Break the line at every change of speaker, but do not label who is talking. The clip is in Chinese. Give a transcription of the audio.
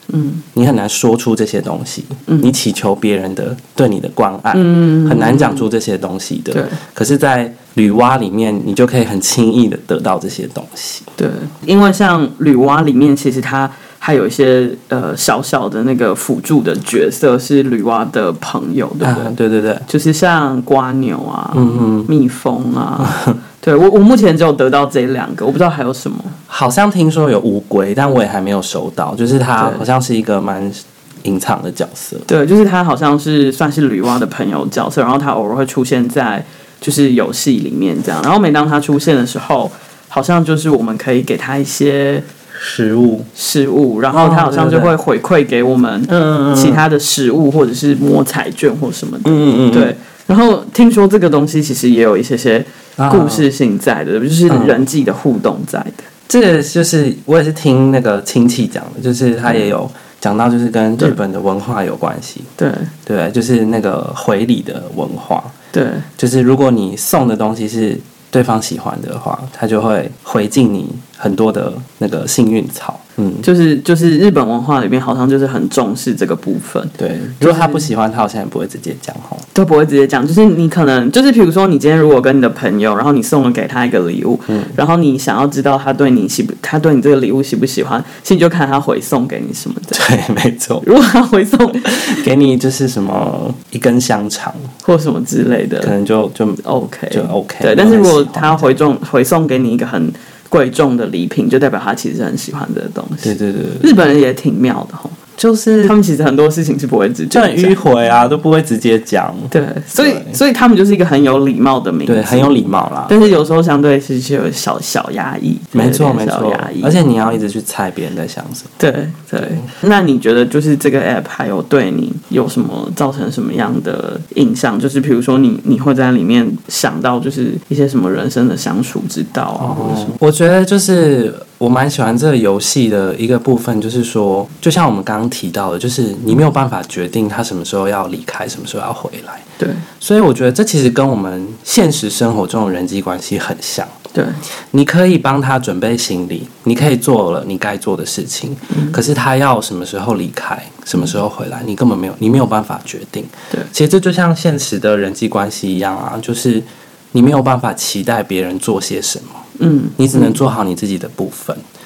嗯，
你很难说出这些东西，你祈求别人的对你的关爱，
嗯
很难讲出这些东西的。
对
可是，在女娲里面，你就可以很轻易的得到这些东西。
对，因为像女娲里面，其实它还有一些呃小小的那个辅助的角色是女娲的朋友，对不对？
啊对对对，
就是像瓜牛啊，
嗯嗯，嗯
蜜蜂啊， 对我我目前只有得到这两个，我不知道还有什么。
好像听说有乌龟，但我也还没有收到。就是它
对
好像是一个蛮隐藏的角色。
对，就是他好像是算是女娲的朋友角色，然后他偶尔会出现在就是游戏里面这样，然后每当他出现的时候，好像就是我们可以给他一些
食物，
食物，然后他好像就会回馈给我们
嗯
其他的食物或者是摸彩券或什么的，
嗯嗯嗯，
对。然后听说这个东西其实也有一些些
啊
故事性在的，就是
嗯
人际的互动在的。
这个就是我也是听那个亲戚讲的，就是他也有讲到，就是跟日本的文化有关系，
对
对，就是那个回礼的文化，
对
就是如果你送的东西是对方喜欢的话，他就会回敬你很多的那个幸运草，嗯，
就是就是日本文化里面好像就是很重视这个部分。
对，如果他不喜欢，他好像也不会直接讲吼，
都不会直接讲，就是你可能就是，比如说你今天如果跟你的朋友，然后你送了给他一个礼物，然后你想要知道他对你喜不，他对你这个礼物喜不喜欢，其实你就看他回送给你什么 的。
对，没错，
如果他回送
给你就是什么一根香肠，
或什么之类
可
的
能就就
，OK，
就 OK，
对，但是如果
没有很喜欢
他回送回送给你一个很贵重的礼品，就代表他其实很喜欢这个东西。
对对对对。
日本人也挺妙的吼，
就是
他们其实很多事情是不会直接
就
讲
很迂回啊，都不会直接讲，
对，所以
对
所以他们就是一个很有礼貌的名字，
对，很有礼貌啦。
但是有时候相对是是有小小压抑，
没错
有
没
点小
错
压抑，
而且你要一直去猜别人在想什么。
对对。那你觉得就是这个 app 还有对你有什么造成什么样的印象？就是比如说你你会在里面想到就是一些什么人生的相处之道啊，或者什么？
我觉得就是我蛮喜欢这个游戏的一个部分，就是说，就像我们刚刚提到的，就是你没有办法决定他什么时候要离开，什么时候要回来。
对
所以我觉得这其实跟我们现实生活中的人际关系很像。
对
你可以帮他准备行李，你可以做了你该做的事情，可是他要什么时候离开，什么时候回来，你根本没有，你没有办法决定。
对
其实这就像现实的人际关系一样啊，就是你没有办法期待别人做些什么，
嗯，
你只能做好你自己的部分。